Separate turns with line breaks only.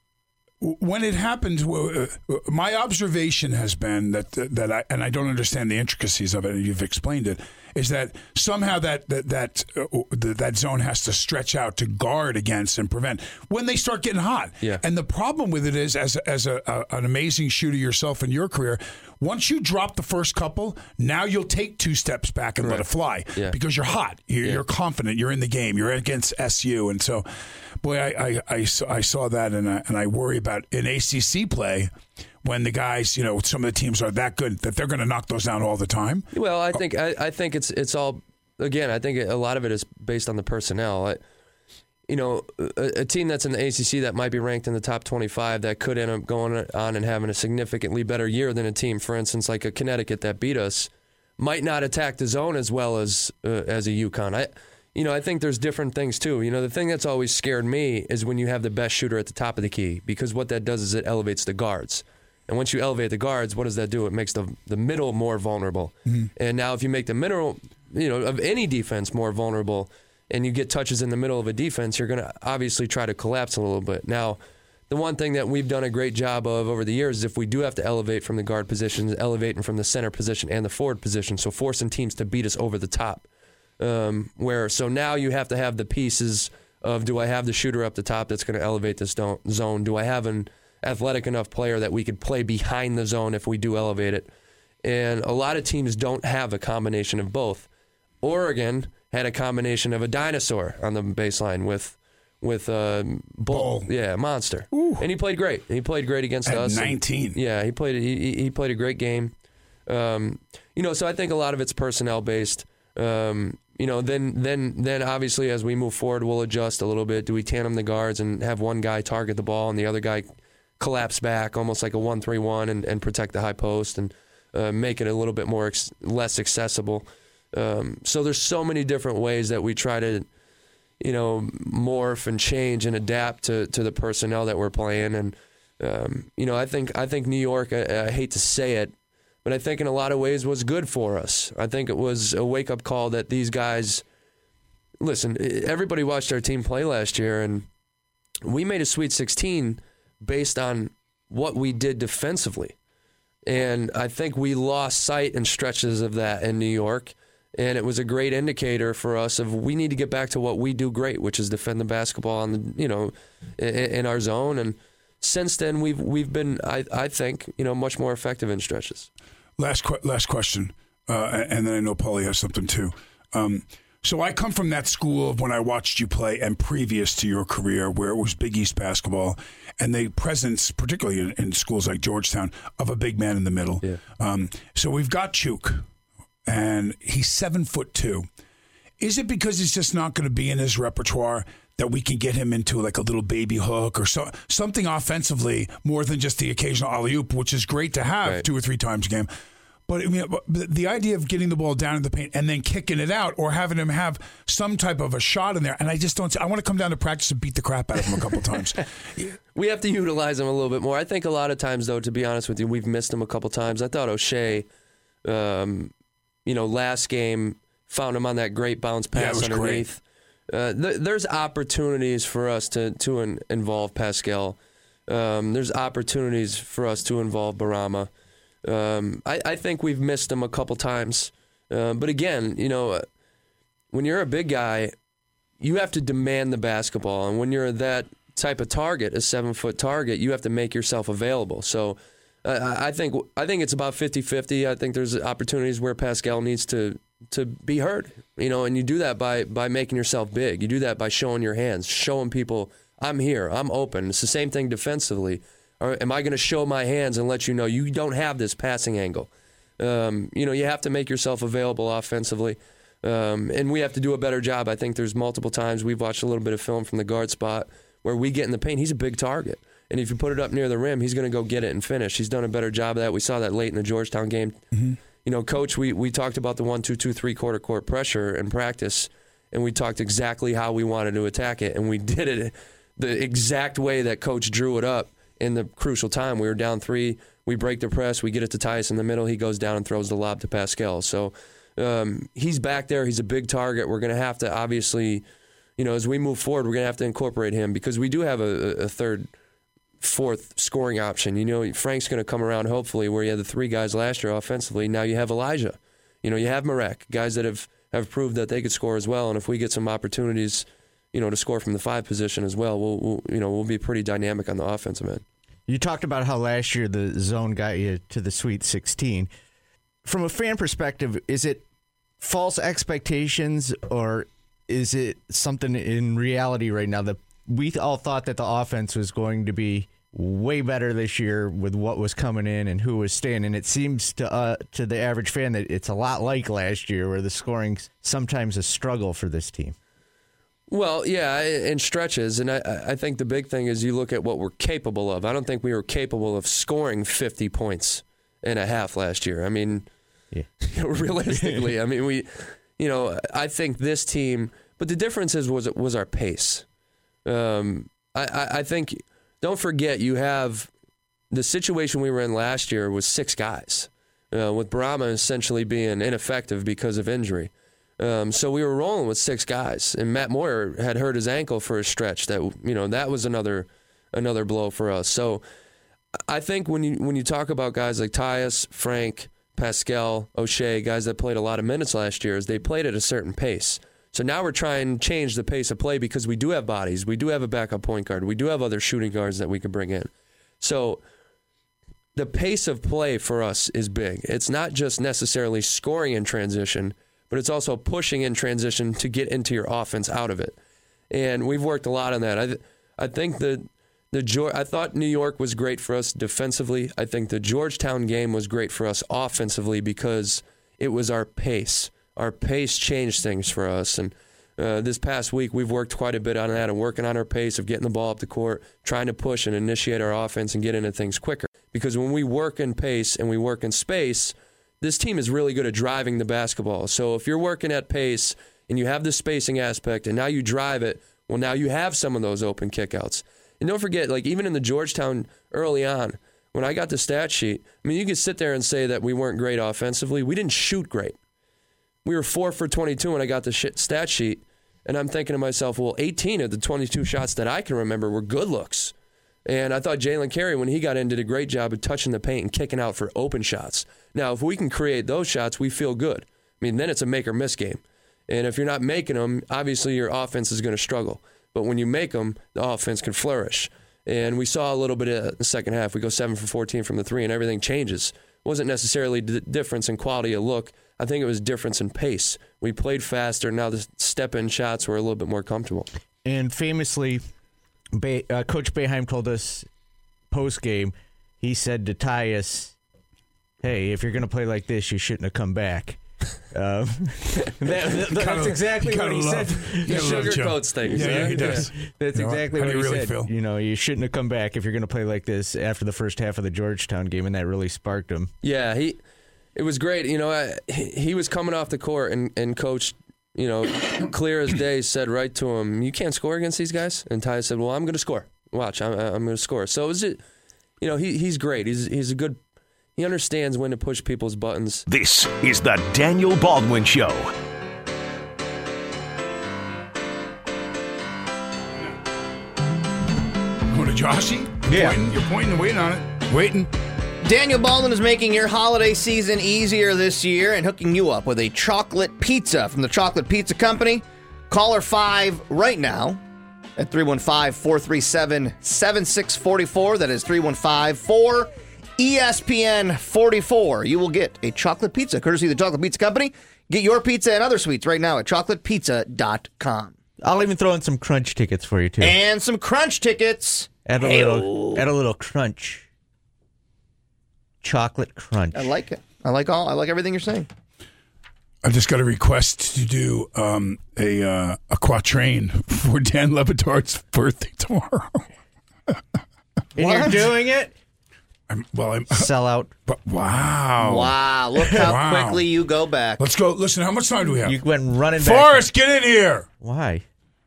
when it happened, uh, my observation has been that that I and I don't understand the intricacies of it. and You've explained it. Is that somehow that that that, uh, that zone has to stretch out to guard against and prevent when they start getting hot.
Yeah.
And the problem with it is, as as a, a, an amazing shooter yourself in your career, once you drop the first couple, now you'll take two steps back and let it fly
Yeah.
because you're hot. You're, you're confident. You're in the game. You're against SU, and so, boy, I I, I, saw, I saw that, and I, and I worry about in ACC play when the guys, you know, some of the teams are that good that they're going to knock those down all the time.
Well, I think I, I think it's it's all again. I think a lot of it is based on the personnel. I, you know, a, a team that's in the ACC that might be ranked in the top 25 that could end up going on and having a significantly better year than a team, for instance, like a Connecticut that beat us, might not attack the zone as well as uh, as a UConn. I, you know, I think there's different things too. You know, the thing that's always scared me is when you have the best shooter at the top of the key because what that does is it elevates the guards. And once you elevate the guards, what does that do? It makes the the middle more vulnerable. And now if you make the middle, you know, of any defense more vulnerable and you get touches in the middle of a defense, you're going to obviously try to collapse a little bit. Now, the one thing that we've done a great job of over the years is if we do have to elevate from the guard positions, elevating from the center position and the forward position, so forcing teams to beat us over the top. Um, where so now you have to have the pieces of do I have the shooter up the top that's going to elevate this zone? Do I have an athletic enough player that we could play behind the zone if we do elevate it? And a lot of teams don't have a combination of both. Oregon had a combination of a dinosaur on the baseline with with uh, Bull, yeah, monster, and he played great. He played great against
At
us. and-
19.
yeah, he played. He- he played a great game. Um, you know, so I think a lot of it's personnel based. Um, you know, then then then obviously as we move forward, we'll adjust a little bit. Do we tandem the guards and have one guy target the ball and the other guy collapse back, almost like a one-three-one, and, and protect the high post and uh, make it a little bit more ex- less accessible. Um, so there's so many different ways that we try to, you know, morph and change and adapt to, to the personnel that we're playing. And um, you know, I think I think New York. I, I hate to say it, but I think in a lot of ways was good for us. I think it was a wake up call that these guys. Listen, everybody watched our team play last year, and we made a Sweet 16 based on what we did defensively. And I think we lost sight and stretches of that in New York. And it was a great indicator for us of we need to get back to what we do great, which is defend the basketball on the you know in, in our zone. And since then we've we've been I, I think you know much more effective in stretches.
Last que- last question, uh, and then I know Paulie has something too. Um, so I come from that school of when I watched you play, and previous to your career, where it was Big East basketball, and the presence, particularly in, in schools like Georgetown, of a big man in the middle.
Yeah.
Um, so we've got Chuk, and he's seven foot two. Is it because he's just not going to be in his repertoire that we can get him into like a little baby hook or so, something offensively more than just the occasional alley oop, which is great to have
Right.
two or three times a game. But I mean, the idea of getting the ball down in the paint and then kicking it out, or having him have some type of a shot in there, and I just don't. I want to come down to practice and beat the crap out of him a couple times.
We have to utilize him a little bit more. I think a lot of times, though, to be honest with you, we've missed him a couple times. I thought Oshae, um, you know, last game found him on that great bounce pass
great.
underneath. Uh, th- there's opportunities for us to to in- involve Paschal. Um, there's opportunities for us to involve Bourama. Um, I, I think we've missed him a couple times. Um, but again, you know, uh, when you're a big guy, you have to demand the basketball. And when you're that type of target, a seven foot target, you have to make yourself available. So uh, I I think I think it's about 50 50. I think there's opportunities where Paschal needs to to be heard, you know, and you do that by by making yourself big. You do that by showing your hands, showing people I'm here, I'm open. It's the same thing defensively. Or am I going to show my hands and let you know you don't have this passing angle? Um, you know, you have to make yourself available offensively. Um, and we have to do a better job. I think there's multiple times we've watched a little bit of film from the guard spot where we get in the paint. He's a big target. And if you put it up near the rim, he's going to go get it and finish. He's done a better job of that. We saw that late in the Georgetown game. You know, coach, we, we talked about the one, two, two, three quarter court pressure in practice, and we talked exactly how we wanted to attack it. And we did it the exact way that coach drew it up in the crucial time. We were down three. We break the press. We get it to Tyus in the middle. He goes down and throws the lob to Paschal. So um, he's back there. He's a big target. We're going to have to obviously, you know, as we move forward, we're going to have to incorporate him because we do have a, a third, fourth scoring option. You know, Frank's going to come around hopefully where you had the three guys last year offensively. Now you have Elijah. You know, you have Marek, guys that have, have proved that they could score as well. And if we get some opportunities, you know, to score from the five position as well, we'll, we'll you know, we'll be pretty dynamic on the offensive end.
You talked about how last year the zone got you to the Sweet 16. From a fan perspective, is it false expectations or is it something in reality right now that we all thought that the offense was going to be way better this year with what was coming in and who was staying and it seems to uh, to the average fan that it's a lot like last year where the scoring's sometimes a struggle for this team.
Well, yeah, in stretches, and I, I think the big thing is you look at what we're capable of. I don't think we were capable of scoring 50 points and a half last year. I mean,
yeah.
realistically, I mean, we, you know, I think this team, but the difference is was was our pace. Um, I, I, I think, don't forget, you have the situation we were in last year was six guys, uh, with Bourama essentially being ineffective because of injury. Um, so we were rolling with six guys, and Matt Moyer had hurt his ankle for a stretch. That you know that was another another blow for us. So I think when you when you talk about guys like Tyus, Frank, Paschal, Oshae, guys that played a lot of minutes last year, is they played at a certain pace. So now we're trying to change the pace of play because we do have bodies, we do have a backup point guard, we do have other shooting guards that we could bring in. So the pace of play for us is big. It's not just necessarily scoring in transition, but it's also pushing in transition to get into your offense out of it. And we've worked a lot on that. I I think the the Geor- I thought New York was great for us defensively. I think the Georgetown game was great for us offensively because it was our pace. Our pace changed things for us and uh, this past week, we've worked quite a bit on that and working on our pace of getting the ball up the court, trying to push and initiate our offense and get into things quicker. Because when we work in pace and we work in space, this team is really good at driving the basketball. So if you're working at pace and you have the spacing aspect and now you drive it, well, now you have some of those open kickouts. And don't forget, like even in the Georgetown early on, when I got the stat sheet, I mean, you could sit there and say that we weren't great offensively. We didn't shoot great. We were four for 22 when I got the shit stat sheet. And I'm thinking to myself, well, 18 of the 22 shots that I can remember were good looks. And I thought Jalen Carey, when he got in, did a great job of touching the paint and kicking out for open shots. Now, if we can create those shots, we feel good. I mean, then it's a make or miss game. And if you're not making them, obviously your offense is going to struggle. But when you make them, the offense can flourish. And we saw a little bit of the second half. We go seven for 14 from the three, and everything changes. It wasn't necessarily the difference in quality of look. I think it was difference in pace. We played faster. Now the step in shots were a little bit more comfortable.
And famously, Bay, uh, Coach Boeheim told us post game, he said to Tyus, "Hey, if you're going to play like this, you shouldn't have come back." Um, that- that- that's
Kinda-
exactly what he
love-
said.
you gotta love Joe.
sugarcoats things.
Yeah, yeah,
huh?
he does.
That's
You know,
exactly what he
you really
said.
feel?
You know, you shouldn't have come back if you're going to play like this after the first half of the Georgetown game, and that really sparked him.
Yeah, he. It was great. You know, I, he, he was coming off the court, and and coach, you know, clear as day, said right to him, "You can't score against these guys." And Ty said, "Well, I'm going to score. Watch, I'm, uh, I'm going to score." So it was it. You know, he he's great. He's he's a good. He understands when to push people's buttons.
This is the Daniel Baldwin Show.
Going to Joshy? You're
Yeah.
Pointing, you're pointing and waiting on it. Waiting.
Daniel Baldwin is making your holiday season easier this year and hooking you up with a chocolate pizza from the Chocolate Pizza Company. Caller 5 right now at 315 437 7644. That is 315 4 ESPN 44. You will get a chocolate pizza courtesy of the Chocolate Pizza Company. Get your pizza and other sweets right now at chocolatepizza.com.
I'll even throw in some crunch tickets for you too.
And some crunch tickets.
add a
Hey-o.
little, add a little crunch. Chocolate crunch.
I like it. I like all. I like everything you're saying.
I just got a request to do um, a uh, a quatrain for Dan Le Batard's birthday tomorrow.
And you're doing it?
I'm, well, I'm
Sell out.
But wow,
Wow, look how
Wow.
quickly you go back.
Let's go. Listen, how much time do we have?
You went running back.
Forrest, get in here.
Why?